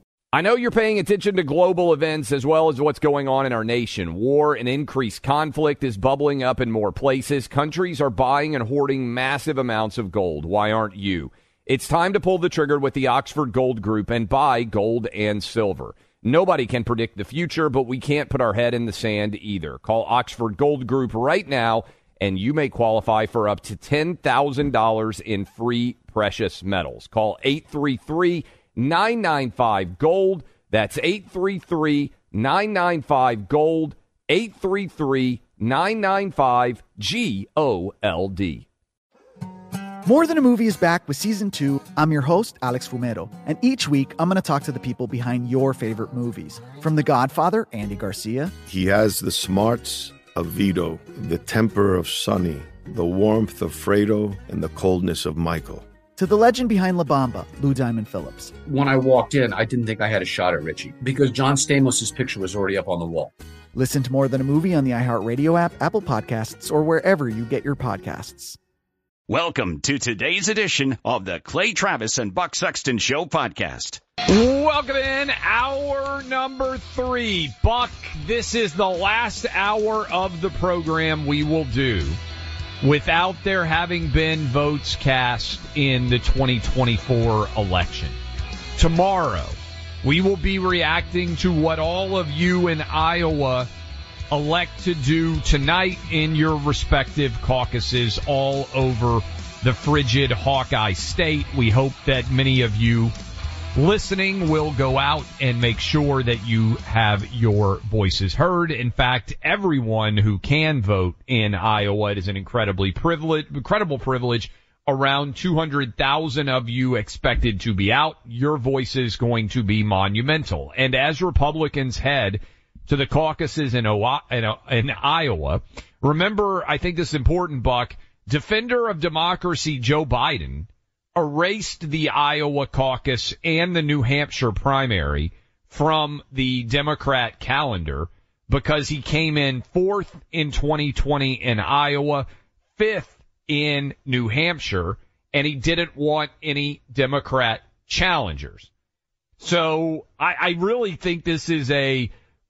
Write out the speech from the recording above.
I know you're paying attention to global events as well as what's going on in our nation. War and increased conflict is bubbling up in more places. Countries are buying and hoarding massive amounts of gold. Why aren't you? It's time to pull the trigger with the Oxford Gold Group and buy gold and silver. Nobody can predict the future, but we can't put our head in the sand either. Call Oxford Gold Group right now and you may qualify for up to $10,000 in free precious metals. Call 833 995 Gold. That's 833 995 Gold. 833 995 G O L D. More Than a Movie is back with season two. I'm your host, Alex Fumero, and each week I'm going to talk to the people behind your favorite movies. From The Godfather, Andy Garcia. He has the smarts of Vito, the temper of Sonny, the warmth of Fredo, and the coldness of Michael. To the legend behind La Bamba, Lou Diamond Phillips. When I walked in, I didn't think I had a shot at Richie because John Stamos' picture was already up on the wall. Listen to More Than a Movie on the iHeartRadio app, Apple Podcasts, or wherever you get your podcasts. Welcome to today's edition of the Clay Travis and Buck Sexton Show podcast. Welcome in, hour number three. Buck, this is the last hour of the program we will do without there having been votes cast in the 2024 election. Tomorrow, we will be reacting to what all of you in Iowa elect to do tonight in your respective caucuses all over the frigid Hawkeye state. We hope that many of you listening will go out and make sure that you have your voices heard. In fact, everyone who can vote in Iowa, it is an incredibly privilege, incredible privilege. Around 200,000 of you expected to be out. Your voice is going to be monumental. And as Republicans head to the caucuses in, in Iowa. Remember, I think this is important, Buck. Defender of democracy Joe Biden erased the Iowa caucus and the New Hampshire primary from the Democrat calendar because he came in fourth in 2020 in Iowa, fifth in New Hampshire, and he didn't want any Democrat challengers. So I, I really think this is a